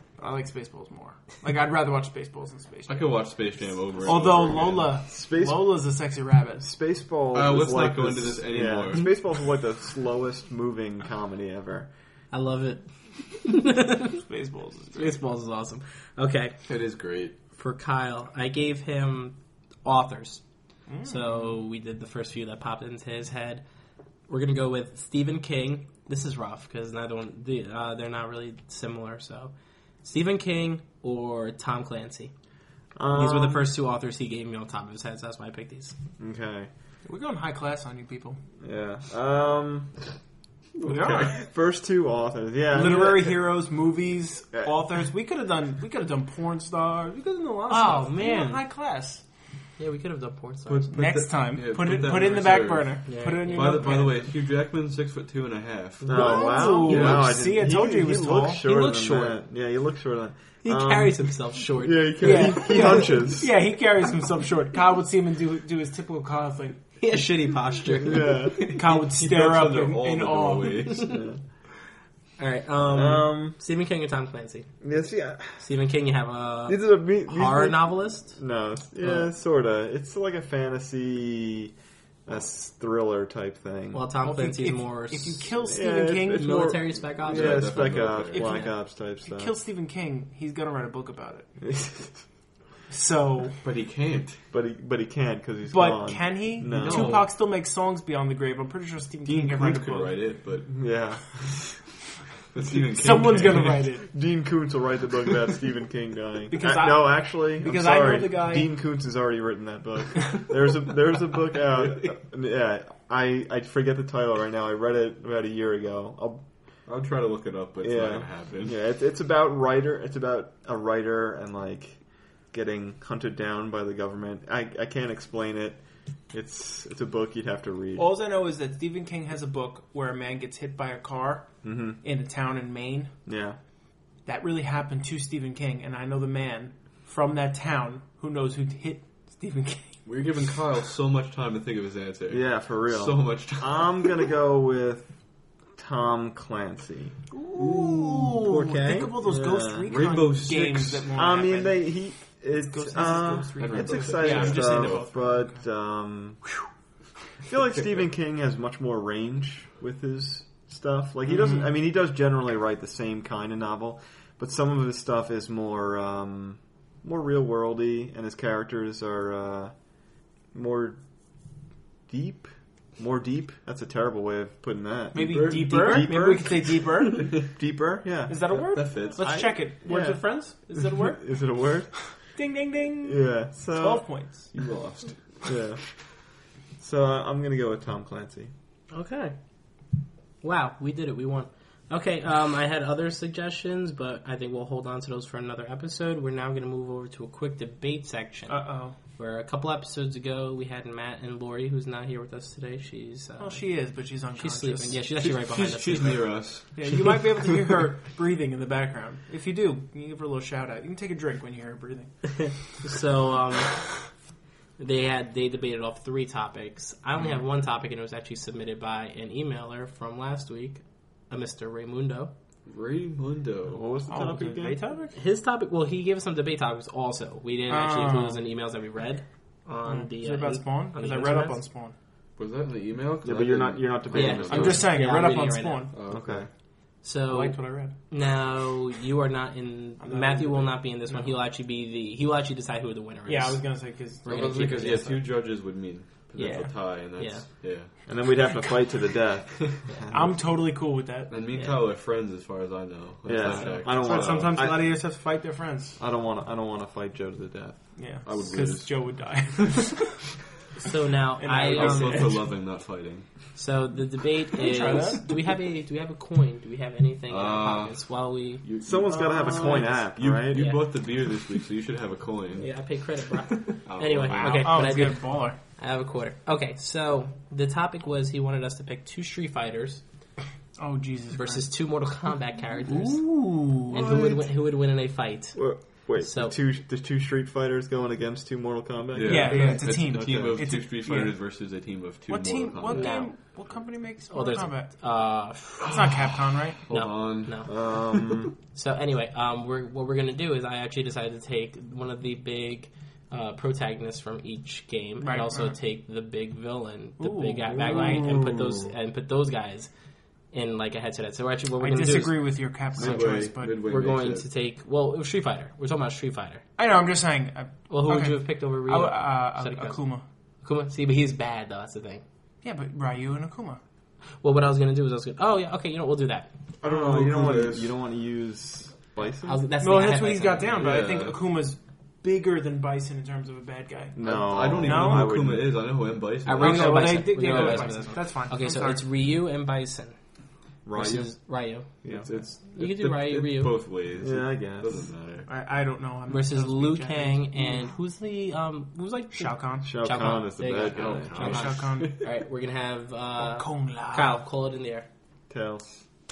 But I like Spaceballs more. Like I'd rather watch Spaceballs than Space I Jam. could watch Space Jam over. and Although over again. Lola, Space- Lola's a sexy rabbit. Spaceballs. Uh, let's is like not go into this- this anymore. Yeah, Spaceballs is like the slowest moving comedy ever. I love it. Spaceballs is great. Spaceballs is awesome. Okay, it is great. for Kyle, I gave him authors. Mm. So we did the first few that popped into his head. We're gonna go with Stephen King. This is rough because neither one the, uh, they're not really similar. So Stephen King or Tom Clancy. These were the Um, first two authors he gave me on top of his head. So that's why I picked these. Okay. We're going high class on you people. Yeah. Um. We okay. First two authors. Yeah. I mean, Literary that- heroes, movies, Yeah. authors. We could have done. We could have done porn stars. We could have done a lot of Oh, stuff. man. We were high class. Yeah, we could have done porn stars. Next time, yeah, put put it that put it in in the back reserve. burner. Yeah. Put it in your. By the, by the notepad. way, Hugh Jackman six foot two and a half. Oh Wow. wow! Yeah. Wow, I See, I didn't- told he, you he was tall. looks He shorter looks than short. that. Yeah, he looks shorter than. he um, carries himself short. Yeah, he, carries, he hunches. Yeah, he carries himself short. Kyle would see him and do do his typical Kyle thing. He has shitty posture. Yeah. Kyle would He stare bumps up under in, all in the awe. doorways. All right. Um, Um. Stephen King or Tom Clancy. Yeah. See, I, Stephen King, you have a these are me- these horror make- novelist. No. it's- Yeah, sorta. It's like a fantasy, uh, thriller type thing. Well, Tom If you- Clancy's if, more if you s- kill Yeah, Stephen it's- King, it's more- military spec ops. yeah, Right, Spec definitely Ops, military. Black If you- Ops type if you stuff. kill Stephen King, he's gonna write a book about it. So, but he can't. but he but he can't because he's but gone. can he? No. Tupac still makes songs beyond the grave. I'm pretty sure Stephen Dean King can write a Koontz could book. write it, but yeah, but Stephen King Someone's can't. gonna write it. Dean Koontz will write the book about Stephen King dying. Because Uh, I- no, actually, I'm because I know sorry. the guy- Dean Koontz has already written that book. There's a there's a book out. Yeah, I I forget the title right now. I read it about a year ago. I'll, I'll try to look it up, but it's yeah, not gonna happen. yeah. It's, it's about writer. It's about a writer and like getting hunted down by the government. I I can't explain it. It's it's a book you'd have to read. All I know is that Stephen King has a book where a man gets hit by a car Mm-hmm. in a town in Maine. Yeah. That really happened to Stephen King, and I know the man from that town who knows who hit Stephen King. We're giving Kyle so much time to think of his answer. Yeah, for real. so much time. I'm gonna go with Tom Clancy. Ooh, K. think of all those Yeah. Ghost Recon Rainbow Six. games that won't I mean, happen. they he it's Ghost- uh, Ghost Recon. it's exciting Yeah, I'm just saying stuff, but um, I feel like Stephen King has much more range with his stuff. Like he Mm-hmm. doesn't. I mean, he does generally write the same kind of novel, but some of his stuff is more um, more real worldy, and his characters are uh, more deep. More deep. That's a terrible way of putting that. Maybe Deeper? deeper. Maybe we could say deeper. deeper. Yeah. Is that a word? That fits. Let's I- check it. Words yeah. with friends? Is that a word? Is it a word? ding, ding, ding. Yeah. So Uh, 12 points. You lost. Yeah. So uh, I'm gonna go with Tom Clancy. Okay. Wow, we did it. We won. Okay, um, I had other suggestions, but I think we'll hold on to those for another episode. We're now going to move over to a quick debate section, Uh-oh. where a couple episodes ago we had Matt and Lori, who's not here with us today. She's uh, Well, Oh, she is, but she's she's unconscious. sleeping. Yeah, she's actually right behind she's us. she's near us. Yeah, you might be able to hear her breathing in the background. If you do, you can give her a little shout out. You can take a drink when you hear her breathing. So um, they had they debated off three topics. I only have one topic, and it was actually submitted by an emailer from last week, a Mr. Raymundo. Raymundo. What was the topic Oh, again? topic? His topic, well, he gave us some debate topics also. We didn't actually Oh. include those in the emails that we read on the. Is it about in- Spawn? on Because the I read up internet. on Spawn. Was that in the email? 'Cause Yeah, I but you're didn't- not you're not Yeah. debating this. I'm Oh. just saying, Yeah, I I'm read up reading on it right Spawn. Oh, okay. I So liked what I read. now you are not in. I'm not Matthew in will the- not be in this one. He'll actually be the. He will actually decide who the winner is. Yeah, I was going to say, because... We're gonna Well, keep because it yeah, separate. two judges would mean potential Yeah. tie, and that's yeah. And then we'd have to fight to the death. I'm totally cool with that. And me and Yeah. Kyle are friends, as far as I know. Last Yeah. Uh, I checked. I don't But wanna- sometimes e- I- a lot of us have to fight their friends. I don't want to. I don't want to fight Joe to the death. Yeah, I would because lose. Joe would die. So now And I. I I would Um, love for loving, not fighting. so the debate try is: that. Do we have a? Do we have a coin? Do we have anything in our Uh, pockets while we? You, Someone's got to have a coin Uh, app, you, right? you Yeah. bought the beer this week, so you should have a coin. Yeah, I pay credit, bro. Oh, anyway, wow. okay, oh, but I it's do. good baller. I have a quarter. Okay, so the topic was he wanted us to pick two Street Fighters Oh Jesus. versus two Mortal Kombat characters, Christ. Ooh. and who would win, who would win in a fight? Wait, wait So- the two the two Street Fighters going against two Mortal Kombat. Yeah, yeah, it's a team. of It's two a- Street yeah. Fighters versus a team of two what Mortal team? What Kombat. No. game? What company makes Oh, Mortal there's Kombat? uh, It's not Capcom, right? Hold no, on. no. Um, So anyway, um, we're, what we're gonna do is I actually decided to take one of the big uh, protagonists from each game, Right, Uh-huh. and also right. take the big villain, the Ooh. big guy, bad guy, and put those and put those guys in like a headset. So actually, what we're I gonna disagree do with your Capcom choice, but midway is we're makes going it. to take well it was Street Fighter. We're talking about Street Fighter. I know. I'm just saying. I, Well, who would Okay. you have picked over Ryu? I, uh, Instead of Kaz. Akuma. Akuma. See, but he's bad though. That's the thing. Yeah, but Ryu and Akuma. Well, what I was gonna do is I was gonna oh yeah okay you know what, we'll do that. I don't know know. You don't who want to this- you don't want to use Bison. I was, that's the Well, thing I that's had what he's got myself. down, but I think Yeah. Akuma's bigger than Bison in terms of a bad guy. no, I don't even No? know I who wouldn't. Kuma is. I know who M Bison. I is. really Okay, know well, they Bison. did- We yeah, know they Bison, Bison. but That's fine. Okay, I'm so sorry. it's Ryu and Bison Ryu. versus Ryu. Yeah. It's, it's, You it- could do it- Ryu, it's Ryu. Both ways. Yeah, I It guess. Doesn't matter. I, I don't know. I'm versus I'm Liu Japanese. Kang and who's the um who's like the- Shao Kahn. Shao, Kahn Shao Kahn. is the There you bad go. guy. Shao Oh, Yeah, Shao Kahn. All right, we're gonna have Oh, uh, Kung Lao. Kyle call it in the air. Tails.